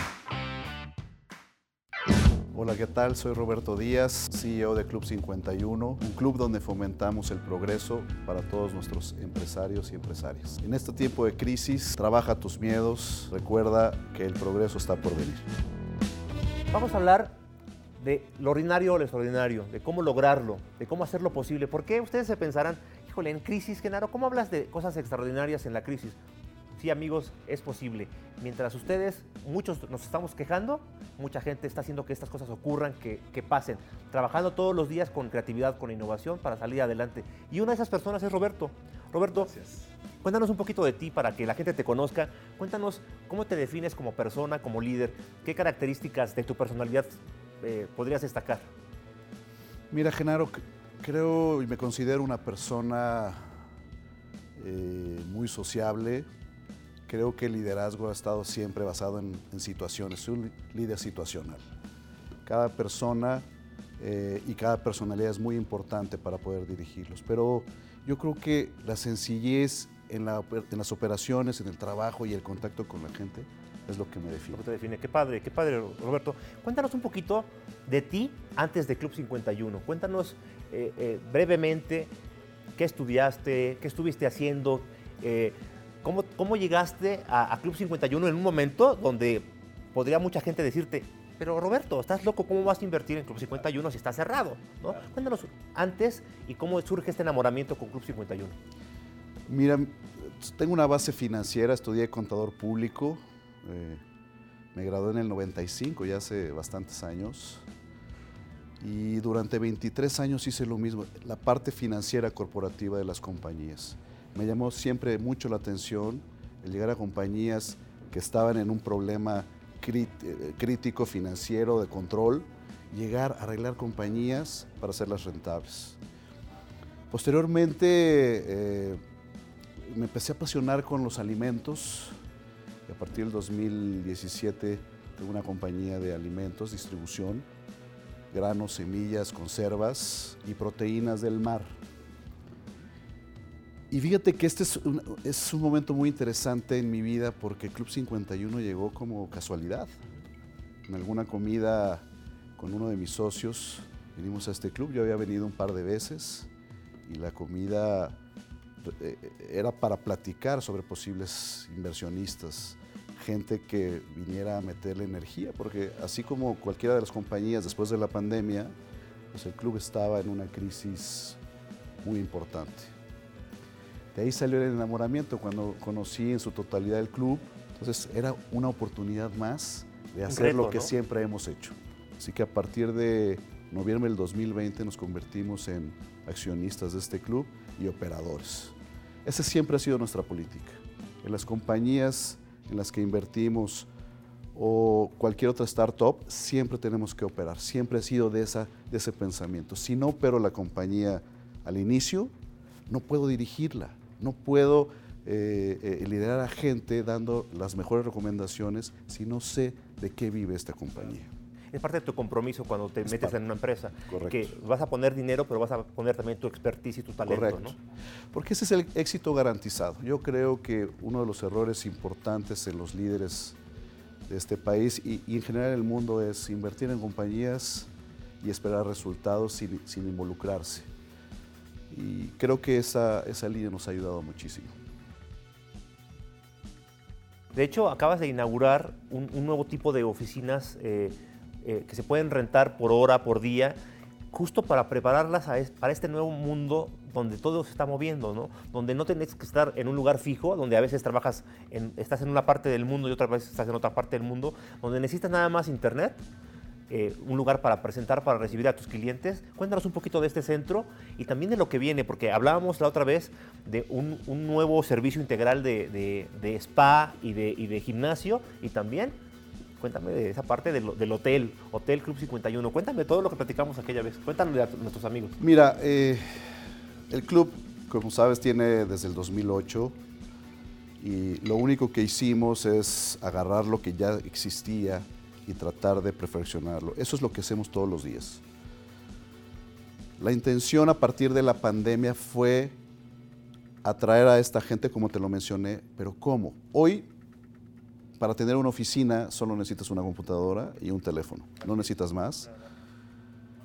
Hola, ¿qué tal? Soy Roberto Díaz, CEO de Club 51, un club donde fomentamos el progreso para todos nuestros empresarios y empresarias. En este tiempo de crisis, trabaja tus miedos, recuerda que el progreso está por venir. Vamos a hablar de lo ordinario o lo extraordinario, de cómo lograrlo, de cómo hacerlo posible. ¿Por qué ustedes se pensarán, híjole, en crisis, Genaro, ¿cómo hablas de cosas extraordinarias en la crisis? Sí, amigos, es posible. Mientras ustedes, muchos nos estamos quejando, mucha gente está haciendo que estas cosas ocurran, que, que pasen, trabajando todos los días con creatividad, con innovación para salir adelante. Y una de esas personas es Roberto. Roberto, Cuéntanos un poquito de ti para que la gente te conozca. Cuéntanos cómo te defines como persona, como líder. ¿Qué características de tu personalidad eh, podrías destacar? Mira, Genaro, creo y me considero una persona eh, muy sociable. Creo que el liderazgo ha estado siempre basado en, en situaciones. Soy un líder situacional. Cada persona eh, y cada personalidad es muy importante para poder dirigirlos. Pero yo creo que la sencillez en, la en las operaciones, en el trabajo y el contacto con la gente es lo que me define. Lo que te define. Qué padre, qué padre, Roberto. Cuéntanos un poquito de ti antes de Club 51. Cuéntanos eh, eh, brevemente qué estudiaste, qué estuviste haciendo, eh, cómo, cómo llegaste a, a Club 51 en un momento donde podría mucha gente decirte, pero Roberto, estás loco, ¿cómo vas a invertir en Club 51 si está cerrado? ¿no? Cuéntanos antes y cómo surge este enamoramiento con Club 51. Mira, tengo una base financiera, estudié contador público, eh, me gradué en el 95, ya hace bastantes años, y durante 23 años hice lo mismo, la parte financiera corporativa de las compañías. Me llamó siempre mucho la atención el llegar a compañías que estaban en un problema eh, crítico financiero de control, llegar a arreglar compañías para hacerlas rentables. Posteriormente, eh, me empecé a apasionar con los alimentos. Y a partir del 2017 tengo una compañía de alimentos, distribución, granos, semillas, conservas y proteínas del mar. Y fíjate que este es un, es un momento muy interesante en mi vida porque Club 51 llegó como casualidad. En alguna comida con uno de mis socios vinimos a este club. Yo había venido un par de veces y la comida era para platicar sobre posibles inversionistas, gente que viniera a meterle energía, porque así como cualquiera de las compañías después de la pandemia, pues el club estaba en una crisis muy importante. De ahí salió el enamoramiento cuando conocí en su totalidad el club, entonces era una oportunidad más de hacer reto, lo que ¿no? siempre hemos hecho. Así que a partir de noviembre del 2020 nos convertimos en accionistas de este club y operadores. Esa siempre ha sido nuestra política. En las compañías en las que invertimos o cualquier otra startup, siempre tenemos que operar. Siempre ha sido de, esa, de ese pensamiento. Si no opero la compañía al inicio, no puedo dirigirla, no puedo eh, eh, liderar a gente dando las mejores recomendaciones si no sé de qué vive esta compañía. Es parte de tu compromiso cuando te Es metes parte. en una empresa. Correcto. Que vas a poner dinero, pero vas a poner también tu expertise y tu talento. Correcto. ¿no? Porque ese es el éxito garantizado. Yo creo que uno de los errores importantes en los líderes de este país y, y en general en el mundo es invertir en compañías y esperar resultados sin, sin involucrarse. Y creo que esa, esa línea nos ha ayudado muchísimo. De hecho, acabas de inaugurar un, nuevo tipo de oficinas eh, eh, que se pueden rentar por hora, por día, justo para prepararlas para este nuevo mundo donde todo se está moviendo, ¿no? Donde no tienes que estar en un lugar fijo, donde a veces trabajas, en, estás en una parte del mundo y otra vez estás en otra parte del mundo, donde necesitas nada más internet, eh, un lugar para presentar, para recibir a tus clientes. Cuéntanos un poquito de este centro y también de lo que viene, porque hablábamos la otra vez de un, nuevo servicio integral de, spa y de gimnasio y también Cuéntame de esa parte del, hotel, Hotel Club 51. Cuéntame todo lo que platicamos aquella vez. Cuéntame a nuestros amigos. Mira, eh, el club, como sabes, tiene desde el 2008 y lo único que hicimos es agarrar lo que ya existía y tratar de perfeccionarlo. Eso es lo que hacemos todos los días. La intención a partir de la pandemia fue atraer a esta gente, como te lo mencioné, pero ¿cómo? Hoy para tener una oficina solo necesitas una computadora y un teléfono, no necesitas más.